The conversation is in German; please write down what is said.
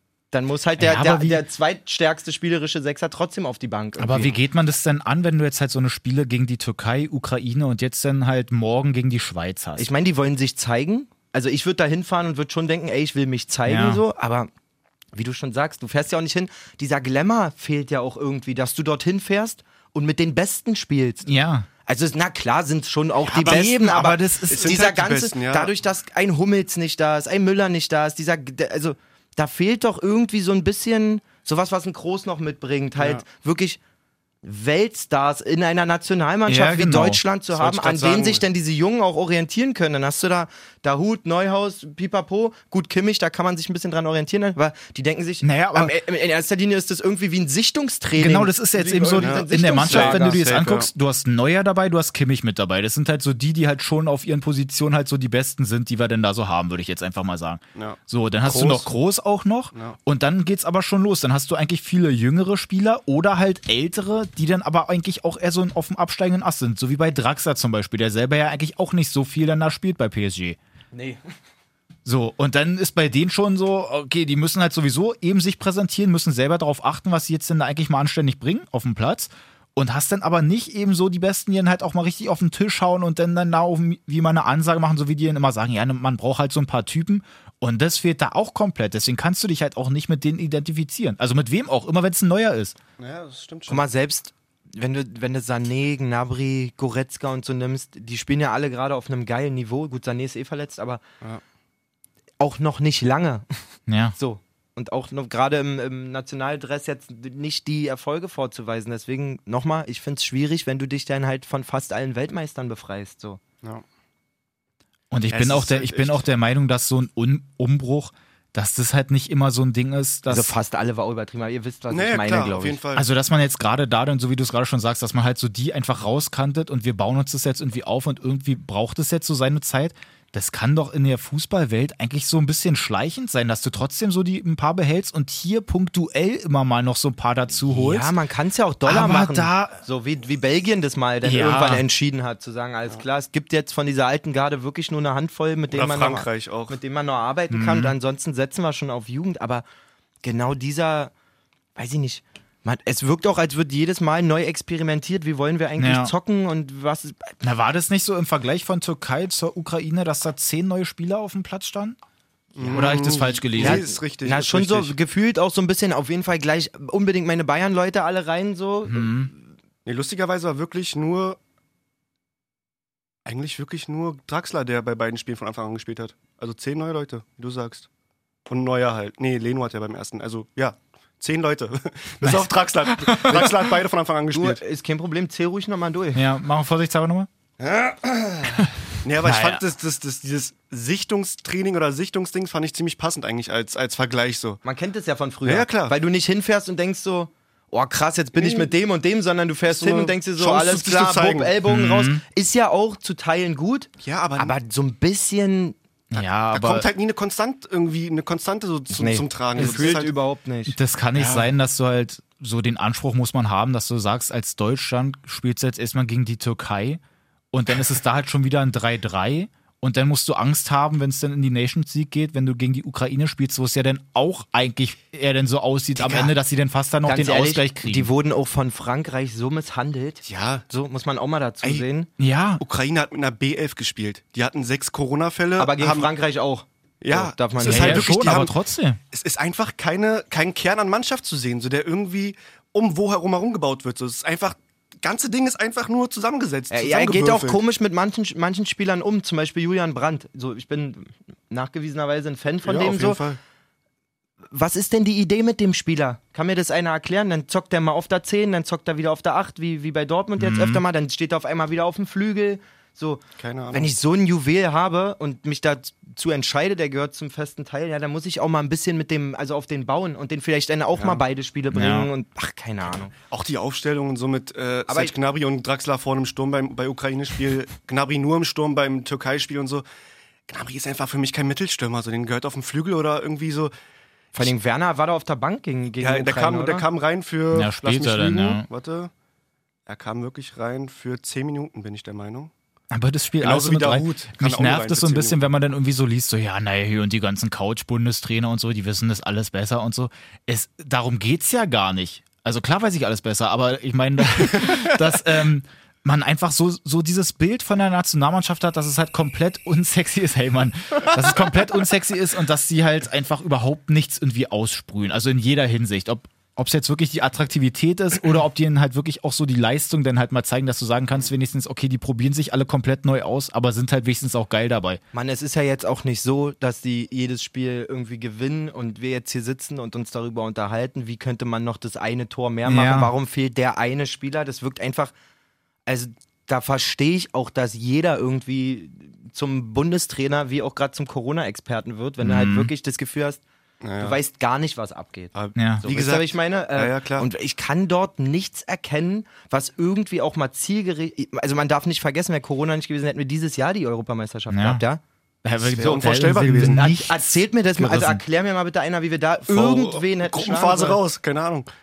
Dann muss halt der, Ja, aber der, wie- der zweitstärkste spielerische Sechser trotzdem auf die Bank. Aber irgendwie. wie geht man das denn an, wenn du jetzt halt so eine Spiele gegen die Türkei, Ukraine und jetzt dann halt morgen gegen die Schweiz hast? Ich meine, die wollen sich zeigen. Also ich würde da hinfahren und würde schon denken, ey, ich will mich zeigen Ja. so, aber wie du schon sagst, du fährst ja auch nicht hin. Dieser Glamour fehlt ja auch irgendwie, dass du dorthin fährst und mit den Besten spielst. ja. Also es- na klar sind es schon auch die aber Besten, eben, aber, aber das ist- Es sind dieser halt die ganze, Besten, ja. dadurch, dass ein Hummels nicht da ist, ein Müller nicht da ist, dieser, der- also da fehlt doch irgendwie so ein bisschen sowas, was ein Groß noch mitbringt, halt Ja. wirklich Weltstars in einer Nationalmannschaft Ja, wie genau. Deutschland zu Das wollte haben, ich grad an denen sagen. sich denn diese Jungen auch orientieren können. Dann hast du da Dahut, Neuhaus, Pipapo, gut Kimmich, da kann man sich ein bisschen dran orientieren, aber die denken sich, Naja, aber- am- E- in erster Linie ist das irgendwie wie ein Sichtungstraining. Genau, das ist ja jetzt Wie eben so irgendein in der Mannschaft, wenn du dir das Safe, ja. anguckst, du hast Neuer dabei, du hast Kimmich mit dabei. Das sind halt so die, die halt schon auf ihren Positionen halt so die besten sind, die wir denn da so haben, würde ich jetzt einfach mal sagen. Ja. So, dann hast du Groß. noch Groß auch noch Ja. und dann geht's aber schon los. Dann hast du eigentlich viele jüngere Spieler oder halt ältere, die dann aber eigentlich auch eher so auf dem absteigenden Ast sind, so wie bei Draxler zum Beispiel, der selber ja eigentlich auch nicht so viel dann da spielt bei PSG. Nee. So, und dann ist bei denen schon so, okay, die müssen halt sowieso eben sich präsentieren, müssen selber darauf achten, was sie jetzt denn da eigentlich mal anständig bringen auf dem Platz. Und hast dann aber nicht eben so die Besten, die dann halt auch mal richtig auf den Tisch hauen und dann dann da auf, dem- wie mal eine Ansage machen, so wie die dann immer sagen, ja, man braucht halt so ein paar Typen. Und das fehlt da auch komplett. Deswegen kannst du dich halt auch nicht mit denen identifizieren. Also mit wem auch, immer wenn es ein neuer ist. Naja, das stimmt Guck mal, selbst wenn du, wenn du Sané, Gnabry, Goretzka und so nimmst, die spielen ja alle gerade auf einem geilen Niveau. Gut, Sané ist eh verletzt, aber Ja. auch noch nicht lange. Ja. So. Und auch noch gerade im, im Nationaldress jetzt nicht die Erfolge vorzuweisen. Deswegen nochmal, ich finde es schwierig, wenn du dich dann halt von fast allen Weltmeistern befreist. So. Ja. Und ich Es bin auch ist der, halt ich bin echt- auch der Meinung, dass so ein Un Umbruch, dass das halt nicht immer so ein Ding ist, dass. Also fast alle war übertrieben, aber ihr wisst, was Naja, ich meine, klar, auf glaube jeden ich. Fall. Also, dass man jetzt gerade da dann, so wie du es gerade schon sagst, dass man halt so die einfach rauskantet und wir bauen uns das jetzt irgendwie auf und irgendwie braucht es jetzt so seine Zeit. Das kann doch in der Fußballwelt eigentlich so ein bisschen schleichend sein, dass du trotzdem so die ein paar behältst und hier punktuell immer mal noch so ein paar dazu holst. Ja, man kann es ja auch Dollar Aber machen. da- so wie, wie Belgien das mal dann Ja. irgendwann entschieden hat, zu sagen, alles klar, es gibt jetzt von dieser alten Garde wirklich nur eine Handvoll, mit denen Oder man Frankreich auch. Mhm. noch, mit denen man noch arbeiten kann. Und ansonsten setzen wir schon auf Jugend. Aber genau dieser, weiß ich nicht, man, es wirkt auch, als wird jedes Mal neu experimentiert, wie wollen wir eigentlich Ja. zocken und was ist. Na, war das nicht so im Vergleich von Türkei zur Ukraine, dass da zehn neue Spieler auf dem Platz standen? Oder habe ich Mm, das falsch gelesen? Ja, Mhm. ist richtig. Na, ist schon so richtig. gefühlt auch so ein bisschen auf jeden Fall gleich unbedingt meine Bayern-Leute alle rein, so. Mhm. Nee, lustigerweise war wirklich nur. Eigentlich wirklich nur Draxler, der bei beiden Spielen von Anfang an gespielt hat. Also zehn neue Leute, wie du sagst. Und ein neuer halt. Nee, Leno hat ja beim ersten. Also, ja. Zehn Leute. Bis auf Draxler. Draxler hat beide von Anfang an Du, gespielt. ist kein Problem, zähl ruhig nochmal durch. Ja, machen wir vorsichtshalber nochmal. Nee, aber ich Naja. fand das, das, das, dieses Sichtungstraining oder Sichtungsding fand ich ziemlich passend eigentlich als, als Vergleich so. Man kennt es ja von früher. Ja, klar. Mhm. Weil du nicht hinfährst und denkst so, oh krass, jetzt bin ich mit dem und dem, sondern du fährst So hin eine und denkst dir so, Chance, alles sich zu klar, zeigen. Bob, Ellbogen Mhm. raus. Ist ja auch zu Teilen gut, Ja, aber, aber so ein bisschen Ja, da aber. kommt halt nie eine Konstante, irgendwie eine Konstante so zum, nee, zum Tragen. So, das Gefühlt ist halt, überhaupt nicht. Das kann nicht sein, dass du halt so den Anspruch muss man haben, dass du sagst, als Deutschland spielst du jetzt erstmal gegen die Türkei und dann ist es da halt schon wieder ein 3-3 und dann musst du Angst haben, wenn es dann in die Nations League geht, wenn du gegen die Ukraine spielst, wo es ja dann auch eigentlich eher dann so aussieht am Digga, Ende, dass sie dann fast dann noch Ganz den ehrlich, Ausgleich kriegen. die wurden auch von Frankreich so misshandelt. ja, So muss man auch mal dazu Ey. sehen. ja, Ukraine hat mit einer B11 gespielt. Die hatten sechs Corona-Fälle. Aber gegen haben, Frankreich auch. Ja, So, darf man es ist nicht. ja, halt ja wirklich, schon, die aber haben- trotzdem. es ist einfach keine, kein Kern an Mannschaft zu sehen, so der irgendwie um wo herum herum gebaut wird. So, es ist einfach, ganze Ding ist einfach nur zusammengesetzt. Er, er geht auch zusammengewürfelt. komisch mit manchen, manchen Spielern um, zum Beispiel Julian Brandt. So, ich bin nachgewiesenerweise ein Fan von ja, dem auf jeden so. Fall. was ist denn die Idee mit dem Spieler? Kann mir das einer erklären? Dann zockt er mal auf der 10, dann zockt er wieder auf der 8, wie, wie bei Dortmund jetzt öfter mal, dann steht er auf einmal wieder auf dem Flügel. So, Mhm. Keine Ahnung. wenn ich so ein Juwel habe und mich dazu entscheide, der gehört zum festen Teil, ja, dann muss ich auch mal ein bisschen mit dem, also auf den bauen und den vielleicht dann auch mal beide Spiele bringen Ja. und ach, keine Ahnung. Auch die Aufstellung und so mit äh, Aber Serge ich- Gnabry und Draxler vorne im Sturm beim, bei Ukraine-Spiel, Gnabry nur im Sturm beim Türkei-Spiel und so. Gnabry ist einfach für mich kein Mittelstürmer, so den gehört auf dem Flügel oder irgendwie so. Vor allem Werner war da auf der Bank gegen, gegen Ja, Ukraine, der kam, oder? der kam rein für. Ja, lass später mich dann, lügen, ja. Warte. Er kam wirklich rein für 10 Minuten, bin ich der Meinung. Aber das Spiel Genauso also wie drei, Dahoud. Kann mich auch nur nervt rein es so ein 14 bisschen, wenn man dann irgendwie so liest, so ja, naja, hier und die ganzen Couch-Bundestrainer und so, die wissen das alles besser und so. Es, darum geht's ja gar nicht. Also klar weiß ich alles besser, aber ich meine, dass ähm, man einfach so, so dieses Bild von der Nationalmannschaft hat, dass es halt komplett unsexy ist, hey Mann, dass es komplett unsexy ist und dass sie halt einfach überhaupt nichts irgendwie aussprühen. Also in jeder Hinsicht. Ob ob es jetzt wirklich die Attraktivität ist oder ob die ihnen halt wirklich auch so die Leistung dann halt mal zeigen, dass du sagen kannst, wenigstens, okay, die probieren sich alle komplett neu aus, aber sind halt wenigstens auch geil dabei. Mann, es ist ja jetzt auch nicht so, dass die jedes Spiel irgendwie gewinnen und wir jetzt hier sitzen und uns darüber unterhalten, wie könnte man noch das eine Tor mehr machen, Ja. warum fehlt der eine Spieler? Das wirkt einfach, also da verstehe ich auch, dass jeder irgendwie zum Bundestrainer wie auch gerade zum Corona-Experten wird, wenn du Mhm. halt wirklich das Gefühl hast, du weißt gar nicht, was abgeht. Aber Ja. So, Also, Wie wie gesagt- gesagt, ich meine, äh, Ja, ja, klar. und ich kann dort nichts erkennen, was irgendwie auch mal zielgerichtet. Also man darf nicht vergessen, wäre Corona nicht gewesen, hätten wir dieses Jahr die Europameisterschaft Ja. gehabt, ja? Das wäre unvorstellbar gewesen. Nicht Erzählt mir das mal, also gerissen. erklär mir mal bitte einer, wie wir da irgendwen hätten Gruppenphase schlagen sollen. raus, keine Ahnung.